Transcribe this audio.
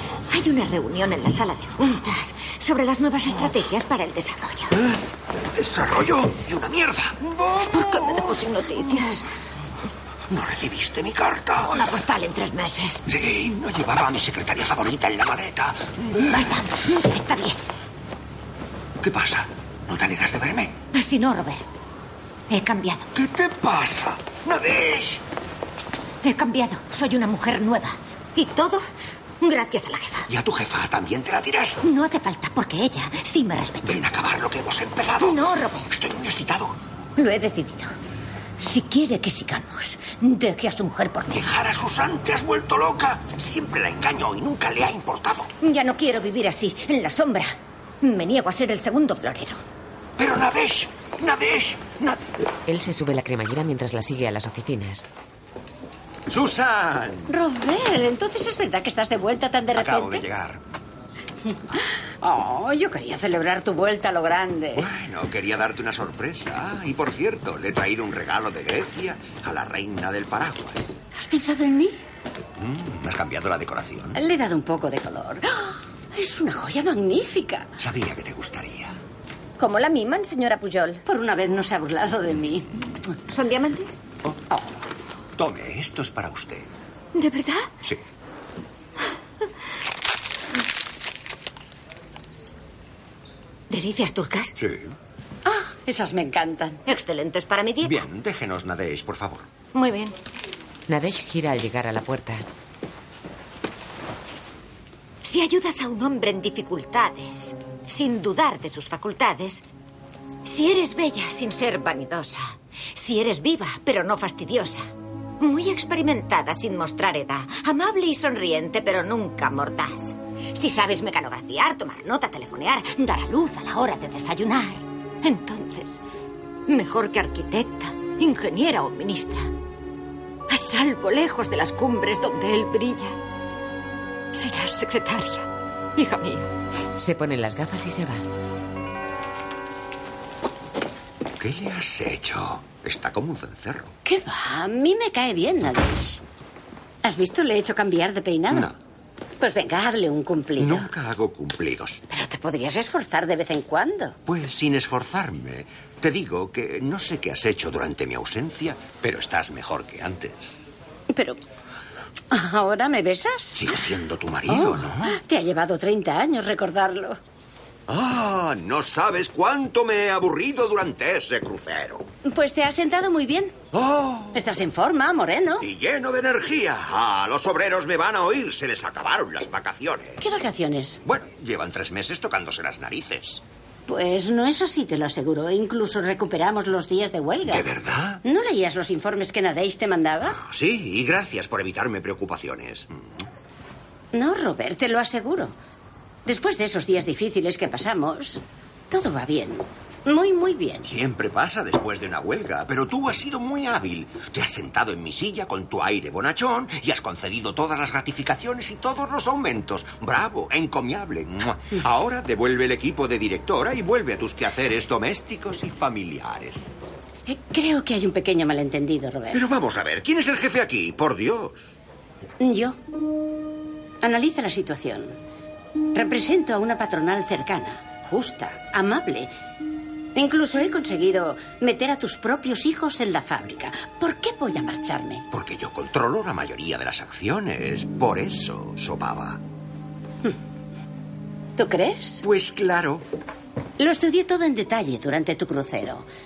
Hay una reunión en la sala de juntas sobre las nuevas estrategias para el desarrollo. Desarrollo de una mierda. ¿Por qué me dejo sin noticias? ¿No recibiste mi carta? Una postal en tres meses. Sí, no llevaba a mi secretaria favorita en la maleta. Basta. Está bien. ¿Qué pasa? ¿No te alegras de verme? Así Pues no, Robert. He cambiado. ¿Qué te pasa? ¡Nadesh! He cambiado. Soy una mujer nueva. Y todo gracias a la jefa. ¿Y a tu jefa también te la tiras? No hace falta porque ella sí me respeta. Ven a acabar lo que hemos empezado. No, Robert. Estoy muy excitado. Lo he decidido. Si quiere que sigamos, deje a su mujer por mí. Dejar a Susan, te has vuelto loca. Siempre la engaño y nunca le ha importado. Ya no quiero vivir así, en la sombra. Me niego a ser el segundo florero. Pero Nadesh, Nadesh, Nadesh. Él se sube la cremallera mientras la sigue a las oficinas. ¡Susan! Robert, entonces es verdad que estás de vuelta tan de repente. Acabo de llegar. Oh, yo quería celebrar tu vuelta a lo grande. Bueno, quería darte una sorpresa. Ah, y por cierto, le he traído un regalo de Grecia a la reina del paraguas. ¿Has pensado en mí? Mm, has cambiado la decoración. Le he dado un poco de color. ¡Ah! Es una joya magnífica. Sabía que te gustaría. ¿Cómo la miman, señora Pujol? Por una vez no se ha burlado de mí. ¿Son diamantes? Tome, esto es para usted. ¿De verdad? Sí. ¿Delicias turcas? Sí. Ah, Esas me encantan. Excelentes para mi dieta. Bien, déjenos nadéis, por favor. Muy bien. Nadesh gira al llegar a la puerta. Si ayudas a un hombre en dificultades, sin dudar de sus facultades, si eres bella sin ser vanidosa, si eres viva pero no fastidiosa, muy experimentada sin mostrar edad, amable y sonriente pero nunca mordaz, si sabes mecanografiar, tomar nota, telefonear, dar a luz a la hora de desayunar, entonces, mejor que arquitecta, ingeniera o ministra, a salvo lejos de las cumbres donde él brilla, serás secretaria, hija mía. Se pone las gafas y se va. ¿Qué le has hecho? Está como un cencerro. ¿Qué va? A mí me cae bien, Nadesh. ¿Has visto? Le he hecho cambiar de peinado. Pues venga, hazle un cumplido. Nunca hago cumplidos. Pero te podrías esforzar de vez en cuando. Pues sin esforzarme, te digo que no sé qué has hecho durante mi ausencia, pero estás mejor que antes. Pero... ¿Ahora me besas? Sigue siendo tu marido, Oh, ¿no? Te ha llevado 30 años recordarlo. Ah, no sabes cuánto me he aburrido durante ese crucero. Pues te has sentado muy bien. Oh. Estás en forma, Moreno. Y lleno de energía. Ah, los obreros me van a oír, se les acabaron las vacaciones. ¿Qué vacaciones? Bueno, llevan tres meses tocándose las narices. Pues no es así, te lo aseguro. Incluso recuperamos los días de huelga. ¿De verdad? ¿No leías los informes que Nadéis te mandaba? Ah, Sí, y gracias por evitarme preocupaciones. No, Robert, te lo aseguro. Después de esos días difíciles que pasamos, todo va bien. Muy, muy bien. Siempre pasa después de una huelga, pero tú has sido muy hábil. Te has sentado en mi silla con tu aire bonachón y has concedido todas las gratificaciones y todos los aumentos. Bravo, encomiable. ¡Mua! Ahora devuelve el equipo de directora y vuelve a tus quehaceres domésticos y familiares. Eh, Creo que hay un pequeño malentendido, Robert. Pero vamos a ver, ¿quién es el jefe aquí? Por Dios. Yo. Analiza la situación. Represento a una patronal cercana, justa, amable. Incluso he conseguido meter a tus propios hijos en la fábrica. ¿Por qué voy a marcharme? Porque yo controlo la mayoría de las acciones. Por eso, sopaba. ¿Tú crees? Pues claro. Lo estudié todo en detalle durante tu crucero.